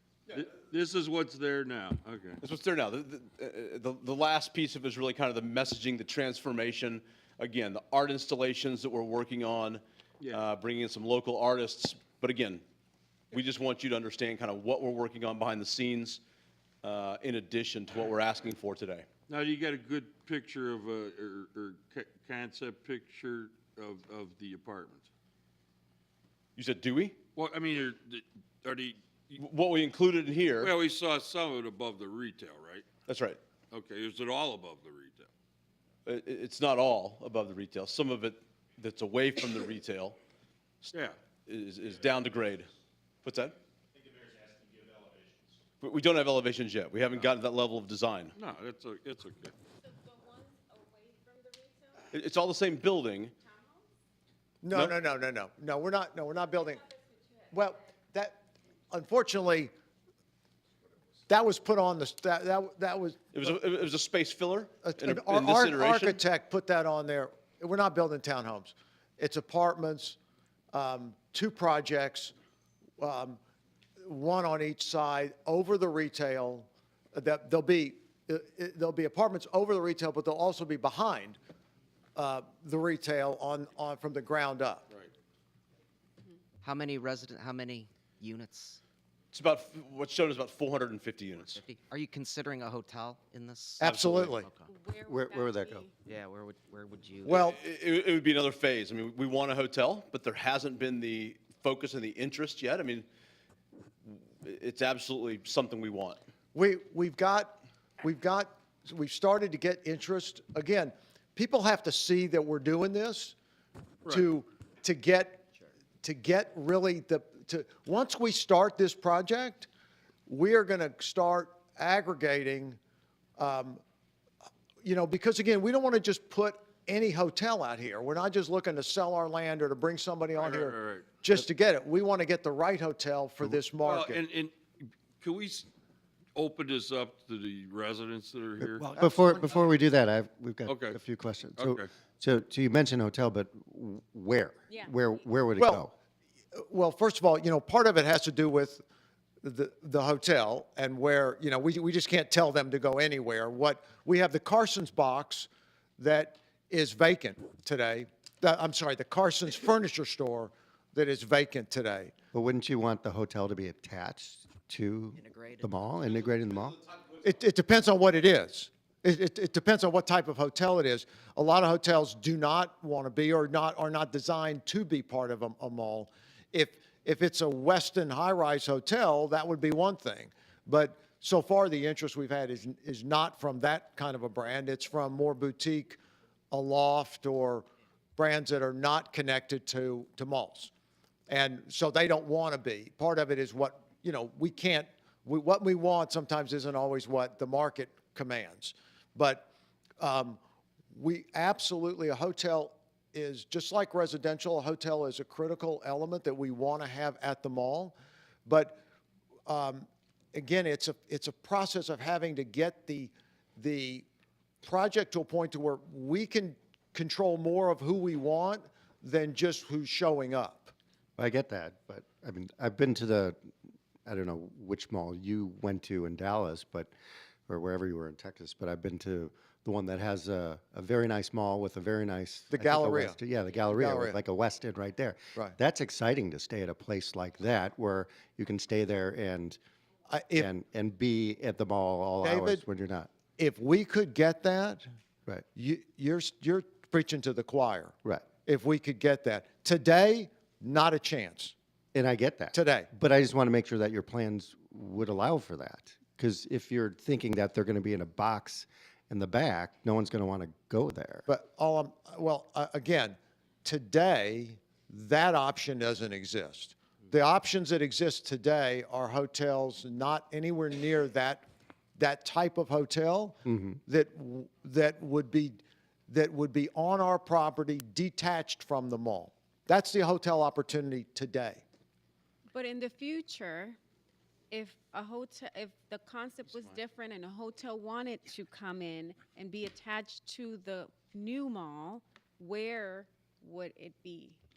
thi- this is what's there now, okay. That's what's there now. The, the, uh, the, the last piece of it is really kind of the messaging, the transformation. Again, the art installations that we're working on, Yeah. uh, bringing in some local artists. But again, we just want you to understand kind of what we're working on behind the scenes uh, in addition to what we're asking for today. Now, you got a good picture of, a- or, or co- concept picture of, of the apartments? You said, do we? Well, I mean, are, the- are the, What we included in here, well, we saw some of it above the retail, right? that's right. Okay, is it all above the retail? I- i- it's not all above the retail. Some of it that's away from the retail Yeah. is, is down to grade. What's that? I think the mayor's asking to give elevations. We, we don't have elevations yet. We haven't gotten to that level of design. No, it's, o- it's okay. So the ones away from the retail It- it's all the same building. townhomes? No, No? no, no, no, no. No, we're not, no, we're not building. Well, that, unfortunately, that was put on the, s- that, that, that was, It was, a, it was a space filler a- in, a- an ar- in this ar- iteration. architect put that on there. We're not building townhomes. It's apartments, um, two projects, um, one on each side, over the retail, that there'll be, uh, uh, there'll be apartments over the retail, but they'll also be behind uh, the retail on, on, from the ground up. How many resident? How many units? It's about f- what's shown is about 450 units. Fifty? Are you considering a hotel in this? Absolutely. Okay. Where, where would that go? Yeah. Where would where would you? Well, It, it- it would be another phase. I mean, we want a hotel, but there hasn't been the focus and the interest yet. I mean, i- it's absolutely something we want. We, we've got, we've got, we've started to get interest. Again, people have to see that we're doing this to, to get, to get really the, to, once we start this project, we are going to start aggregating, um, you know, because again, we don't want to just put any hotel out here. We're not just looking to sell our land or to bring somebody on Right, right, right, here right. just to get it. We want to get the right hotel for this Well, market. and, and can we s- open this up to the residents that are here? Well, before, before we do that, I've, we've got Okay. a few questions. So- Okay. So, so you mentioned hotel, but w- where? Yeah. Where, where would it Well, go? Well, first of all, you know, part of it has to do with the, the hotel and where, you know, we, we just can't tell them to go anywhere. What, we have the Carson's box that is vacant today. The- I'm sorry, the Carson's furniture store that is vacant today. But wouldn't you want the hotel to be attached to the Integrated. mall, integrated in the mall? It, it depends on what it is. It, it, it depends on what type of hotel it is. A lot of hotels do not want to be or not are not designed to be part of a, a mall. If if it's a Weston high-rise hotel, that would be one thing. But so far, the interest we've had is is not from that kind of a brand. It's from more boutique, a loft, or brands that are not connected to to malls and so they don't want to be. Part of it is what you know we can't. We, what we want sometimes isn't always what the market commands, but um, we absolutely a hotel is just like residential. A hotel is a critical element that we want to have at the mall, but again, it's a, it's a process of having to get the, the project to a point to where we can control more of who we want than just who's showing up. I get that, but I mean, I've been to the, I don't know which mall you went to in Dallas, but, or wherever you were in Texas, but I've been to the one that has a, a very nice mall with a very nice. The I think a Galleria. West- Yeah, the Galleria, with Galleria. like a West End right there. Right. That's exciting to stay at a place like that where you can stay there and, I- If, and, and be at the mall all hours David- when you're not. if we could get that, Right, you, you're, s- you're preaching to the choir. right. If we could get that. Today, not a chance. And I get that. Today. But I just want to make sure that your plans would allow for that. Because if you're thinking that they're going to be in a box in the back, no one's going to want to go there. But all I'm, well, uh, again, today, that option doesn't exist. The options that exist today are hotels not anywhere near that, that type of hotel that, w- that would be, that would be on our property detached from the mall. That's the hotel opportunity today. But in the future, if a hotel, if the concept was different and a hotel wanted to come in and be attached to the new mall, where would it be?